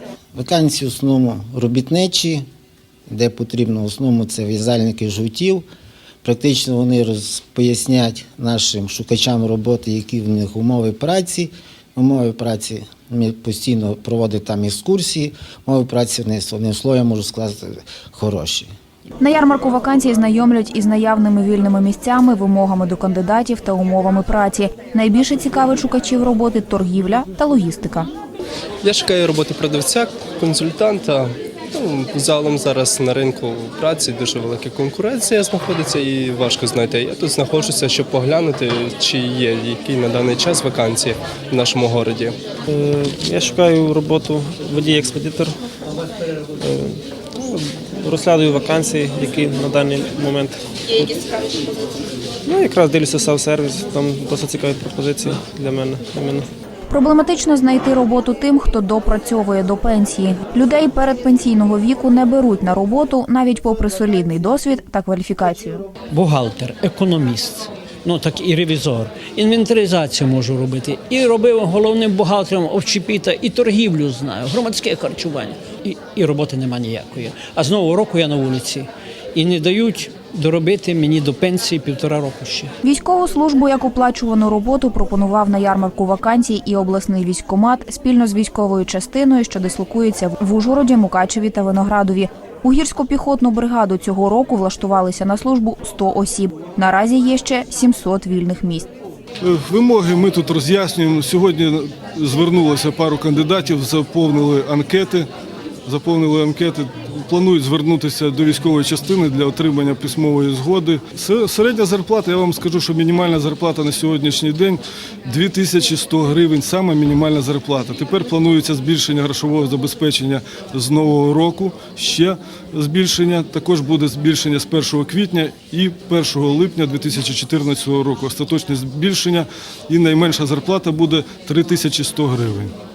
Вакансії в основному робітничі, де потрібно в основному це в'язальники жгутів. Практично вони пояснять нашим шукачам роботи, які в них умови праці. Умови праці ми постійно проводимо там екскурсії. Умови праці вони одним словом можу сказати хороші. На ярмарку вакансій знайомлять із наявними вільними місцями, вимогами до кандидатів та умовами праці. Найбільше цікавить шукачів роботи торгівля та логістика. Я шукаю роботи продавця, консультанта. Ну, загалом зараз на ринку праці дуже велика конкуренція знаходиться і важко знайти. Я тут знаходжуся, щоб поглянути, чи є які на даний час вакансії в нашому городі. Е, Я шукаю роботу водій-експедитор. Е, ну, Розглядаю вакансії, які на даний момент. Є якісь цікаві Ну, якраз дивлюся сав-сервіс, там досить цікаві пропозиції для мене. іменно. Проблематично знайти роботу тим, хто допрацьовує до пенсії. Людей передпенсійного віку не беруть на роботу навіть попри солідний досвід та кваліфікацію. бухгалтер, економіст, ну так і ревізор. Інвентаризацію можу робити. І робив головним бухгалтером общепіта, і торгівлю знаю, громадське харчування. І, і роботи нема ніякої. А з нового року я на вулиці. І не дають доробити мені до пенсії півтора року ще. Військову службу як оплачувану роботу пропонував на ярмарку вакансій і обласний військкомат спільно з військовою частиною, що дислокується в Ужгороді, Мукачеві та Виноградові. У гірську піхотну бригаду цього року влаштувалися на службу 100 осіб. Наразі є ще 700 вільних місць. Е, Вимоги ми тут роз'яснюємо. Сьогодні звернулося пару кандидатів, заповнили анкети. Заповнили анкети, планують звернутися до військової частини для отримання письмової згоди. Се- Середня зарплата, я вам скажу, що мінімальна зарплата на сьогоднішній день 2100 гривень, саме мінімальна зарплата. Тепер планується збільшення грошового забезпечення з нового року. Ще збільшення. Також буде збільшення з 1 квітня і 1 липня 2014 року. Остаточне збільшення і найменша зарплата буде 3100 гривень.